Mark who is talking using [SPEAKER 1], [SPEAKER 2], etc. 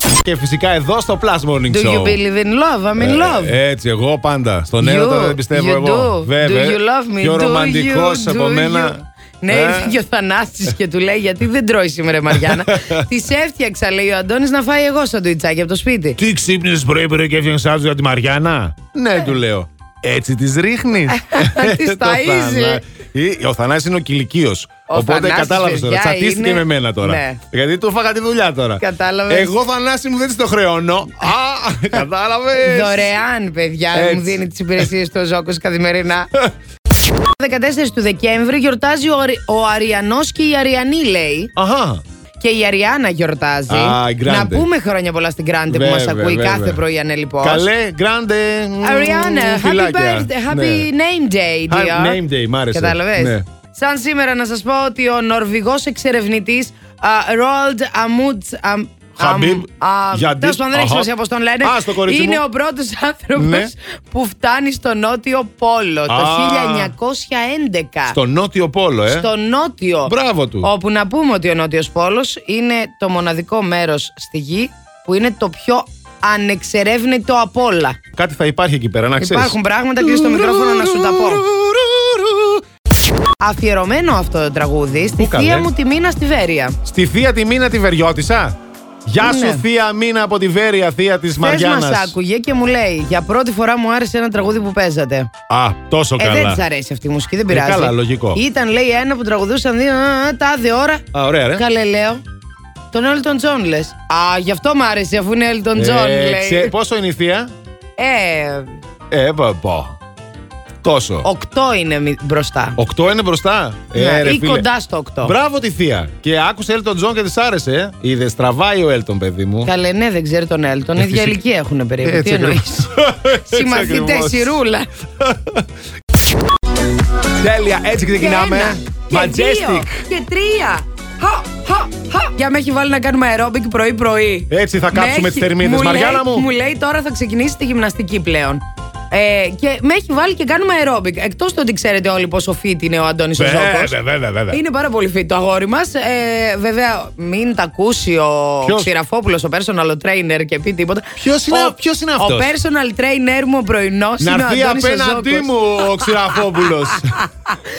[SPEAKER 1] Και φυσικά εδώ στο Plus Morning
[SPEAKER 2] Do
[SPEAKER 1] Show.
[SPEAKER 2] you believe in love? I'm
[SPEAKER 1] Ε,
[SPEAKER 2] in love.
[SPEAKER 1] έτσι, εγώ πάντα. Στον
[SPEAKER 2] You,
[SPEAKER 1] έρωτα δεν πιστεύω
[SPEAKER 2] you
[SPEAKER 1] εγώ. ε,
[SPEAKER 2] Do. Do you love me?
[SPEAKER 1] Πιο
[SPEAKER 2] Do
[SPEAKER 1] ρομαντικό
[SPEAKER 2] you,
[SPEAKER 1] από
[SPEAKER 2] do
[SPEAKER 1] μένα.
[SPEAKER 2] you. Ναι,
[SPEAKER 1] Ε,
[SPEAKER 2] ήρθε και ο Θανάσης και του λέει: Γιατί δεν τρώει σήμερα η Μαριάννα. Τη έφτιαξα, λέει ο Αντώνης να φάει εγώ σαντουιτσάκι από το σπίτι.
[SPEAKER 1] Τι ξύπνησε πρωί-πρωί και έφυγε άλλο για τη Μαριάννα.
[SPEAKER 2] Ε.
[SPEAKER 1] Ναι, του λέω. Έτσι τη ρίχνει.
[SPEAKER 2] Της ταΐζει.
[SPEAKER 1] Ο Θανάσης είναι ο κηλικείο.
[SPEAKER 2] Ο
[SPEAKER 1] Οπότε
[SPEAKER 2] Θανάσης,
[SPEAKER 1] κατάλαβε τώρα.
[SPEAKER 2] παιδιά,
[SPEAKER 1] Τσατίστηκε
[SPEAKER 2] είναι-
[SPEAKER 1] με μένα τώρα.
[SPEAKER 2] Ναι.
[SPEAKER 1] Γιατί του φάγα τη δουλειά τώρα.
[SPEAKER 2] Κατάλαβες.
[SPEAKER 1] Εγώ Θανάση μου δεν της το χρεώνω. Α, κατάλαβε.
[SPEAKER 2] Δωρεάν, παιδιά,
[SPEAKER 1] Έτσι.
[SPEAKER 2] μου δίνει τι υπηρεσίε του ο Ζώκο καθημερινά. 14 του Δεκέμβρη γιορτάζει ο, Αρι- ο Αριανό και η Αριανή, λέει.
[SPEAKER 1] Αχα.
[SPEAKER 2] Και η Αριάννα γιορτάζει.
[SPEAKER 1] Α, η Grande.
[SPEAKER 2] να πούμε χρόνια πολλά στην Grande που μα
[SPEAKER 1] Βέβαια,
[SPEAKER 2] ακούει
[SPEAKER 1] βέβαια.
[SPEAKER 2] κάθε πρωί ανελειπώ.
[SPEAKER 1] Καλέ, γκράντε. μ,
[SPEAKER 2] Αριάννα, happy
[SPEAKER 1] φυλάκια.
[SPEAKER 2] birthday,
[SPEAKER 1] Ναι.
[SPEAKER 2] happy name day,
[SPEAKER 1] Ha-
[SPEAKER 2] dear.
[SPEAKER 1] name day, μ' άρεσε.
[SPEAKER 2] Κατάλαβες.
[SPEAKER 1] Ναι.
[SPEAKER 2] Σαν σήμερα να σας πω ότι ο Νορβηγός εξερευνητής α, Roald Amund... Αμ-
[SPEAKER 1] Χαμπίμπ,
[SPEAKER 2] Αμ- α,
[SPEAKER 1] Γιαντίπ,
[SPEAKER 2] τέλος πάντων, δεν έχει
[SPEAKER 1] αχα.
[SPEAKER 2] σημασία πώς τον λένε.
[SPEAKER 1] Α, στο κορίτσι
[SPEAKER 2] Είναι
[SPEAKER 1] μου.
[SPEAKER 2] ο πρώτος άνθρωπος
[SPEAKER 1] Ναι.
[SPEAKER 2] που φτάνει στο Νότιο Πόλο το
[SPEAKER 1] Α.
[SPEAKER 2] 1911.
[SPEAKER 1] Στο νότιο πόλο, ε.
[SPEAKER 2] Στο νότιο.
[SPEAKER 1] Μπράβο του.
[SPEAKER 2] Όπου να πούμε ότι ο νότιος πόλος είναι το μοναδικό μέρος στη γη που είναι το πιο ανεξερεύνητο απ' όλα.
[SPEAKER 1] Κάτι θα υπάρχει εκεί πέρα, να ξέρει.
[SPEAKER 2] Υπάρχουν πράγματα, κλείσει το μικρόφωνο να σου τα πω. Αφιερωμένο αυτό το τραγούδι στη
[SPEAKER 1] Πού καλέ?
[SPEAKER 2] θεία μου τη μήνα στη Βέρεια.
[SPEAKER 1] Στη θεία τη μήνα τη Βεριώτησα. Γεια σου,
[SPEAKER 2] Ναι.
[SPEAKER 1] θεία μήνα από τη Βέρεια, θεία τη
[SPEAKER 2] Χθε
[SPEAKER 1] Μαριάννα.
[SPEAKER 2] μα άκουγε και μου λέει: Για πρώτη φορά μου άρεσε ένα τραγούδι που παίζατε.
[SPEAKER 1] Α, τόσο
[SPEAKER 2] Ε, δεν
[SPEAKER 1] καλά. Ε,
[SPEAKER 2] τη αρέσει αυτή η μουσική, δεν πειράζει.
[SPEAKER 1] καλά, λογικό.
[SPEAKER 2] Ήταν, λέει, ένα που τραγουδούσαν δύο α, α, τάδε ώρα.
[SPEAKER 1] Α, ωραία, ρε.
[SPEAKER 2] Καλέ, λέω. Τον Έλτον Τζον λε. Α, γι' αυτό μου άρεσε, αφού είναι Έλτον Τζον,
[SPEAKER 1] Ε,
[SPEAKER 2] λέει.
[SPEAKER 1] ξέ- πόσο είναι η θεία?
[SPEAKER 2] Ε,
[SPEAKER 1] Ε, πω, πω. Τόσο.
[SPEAKER 2] οκτώ είναι μι- μπροστά.
[SPEAKER 1] Οκτώ είναι μπροστά.
[SPEAKER 2] Ναι,
[SPEAKER 1] ε, ρε,
[SPEAKER 2] ή
[SPEAKER 1] φίλε.
[SPEAKER 2] κοντά στο οκτώ.
[SPEAKER 1] Μπράβο τη θεία. Και άκουσε Έλτον Τζον και τη άρεσε. ε. Είδε, τραβάει ο Έλτον, παιδί μου.
[SPEAKER 2] Καλέ, ναι, δεν ξέρει τον Έλτον. Ίδια
[SPEAKER 1] Ε, φυσικά.
[SPEAKER 2] ηλικία έχουν περίπου.
[SPEAKER 1] Έτσι
[SPEAKER 2] Τι εννοεί.
[SPEAKER 1] ακριβώς. Έτσι
[SPEAKER 2] Συμμαθητέ,
[SPEAKER 1] ακριβώς.
[SPEAKER 2] η ρούλα.
[SPEAKER 1] Τέλεια, έτσι
[SPEAKER 2] Και
[SPEAKER 1] ξεκινάμε.
[SPEAKER 2] ένα, και δύο, Και τρία. Χα, χα, χα. Για με έχει βάλει να κάνουμε aerobic πρωί-πρωί.
[SPEAKER 1] Έτσι θα
[SPEAKER 2] Με
[SPEAKER 1] κάψουμε
[SPEAKER 2] έχει-
[SPEAKER 1] τις θερμίδες.
[SPEAKER 2] λέει-
[SPEAKER 1] Μαριάννα μου.
[SPEAKER 2] Μου λέει τώρα θα ξεκινήσει τη γυμναστική πλέον. Ε, και με έχει βάλει και κάνουμε aerobic. Εκτό το ότι ξέρετε όλοι πόσο fit είναι ο Αντώνη ο Ζώκος.
[SPEAKER 1] Βέβαια, βέβαια, βέβαια.
[SPEAKER 2] Είναι πάρα πολύ fit το αγόρι μα. Ε, βέβαια, μην τα ακούσει ο
[SPEAKER 1] Ποιος?
[SPEAKER 2] Ξηραφόπουλο, ο personal trainer και πει τίποτα.
[SPEAKER 1] Ποιος είναι-
[SPEAKER 2] ο,
[SPEAKER 1] ποιος είναι
[SPEAKER 2] Ο
[SPEAKER 1] αυτός?
[SPEAKER 2] personal trainer μου ο πρωινό
[SPEAKER 1] Να
[SPEAKER 2] είναι ο
[SPEAKER 1] έρθει
[SPEAKER 2] Αντώνης ο
[SPEAKER 1] απέναντί
[SPEAKER 2] Ζώκος.
[SPEAKER 1] μου ο Ξηραφόπουλο.